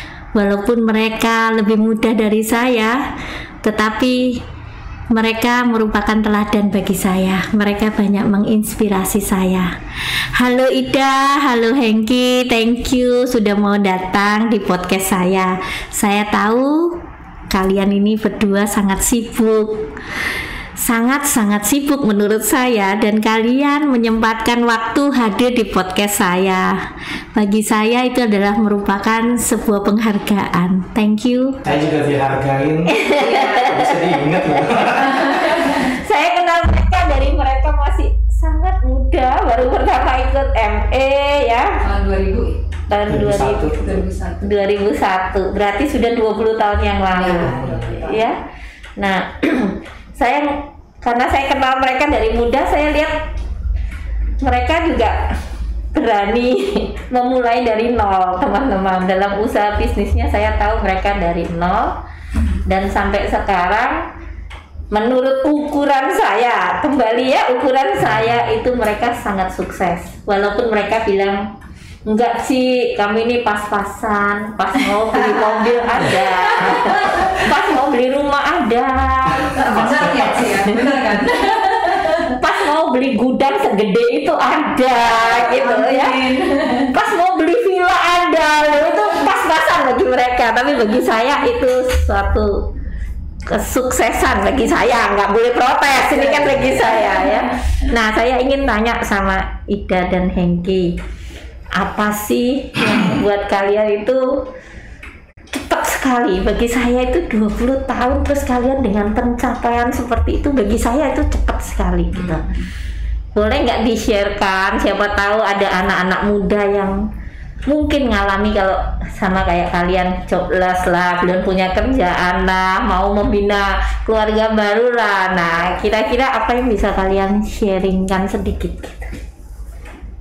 Walaupun mereka lebih muda dari saya, tetapi mereka merupakan teladan bagi saya. Mereka banyak menginspirasi saya. Halo Ida, halo Hengki, thank you sudah mau datang di podcast saya. Saya tahu kalian ini berdua sangat sibuk sangat-sangat sibuk menurut saya dan kalian menyempatkan waktu hadir di podcast saya. Bagi saya itu adalah merupakan sebuah penghargaan. Thank you. Saya juga dihargain. Bisa diingat ya. saya kenal mereka dari mereka masih sangat muda, baru pertama ikut ME ya. Tahun 2000 tahun 2001. 2001 berarti sudah 20 tahun yang lalu. Ya. ya. Nah saya karena saya kenal mereka dari muda saya lihat mereka juga berani memulai dari nol teman-teman. Dalam usaha bisnisnya saya tahu mereka dari nol. Dan sampai sekarang menurut ukuran saya kembali ya ukuran saya itu mereka sangat sukses. Walaupun mereka bilang enggak sih kami ini pas-pasan pas mau beli mobil ada. Pas mau beli rumah ada. Benar ya sih ya, benar kan? pas mau beli gudang segede itu ada gitu ya. Pas mau beli villa ada. Itu pas-pasan bagi mereka tapi bagi saya itu suatu kesuksesan bagi saya. Nggak boleh protes ini kan bagi saya ya. Nah saya ingin tanya sama Ida dan Hengki apa sih yang membuat kalian itu cepat sekali? Bagi saya itu 20 tahun terus kalian dengan pencapaian seperti itu bagi saya itu cepat sekali gitu. Boleh nggak di-sharekan? Siapa tahu ada anak-anak muda yang mungkin ngalami kalau sama kayak kalian jobless lah belum punya kerjaan lah mau membina keluarga baru lah. Nah kira-kira apa yang bisa kalian sharingkan sedikit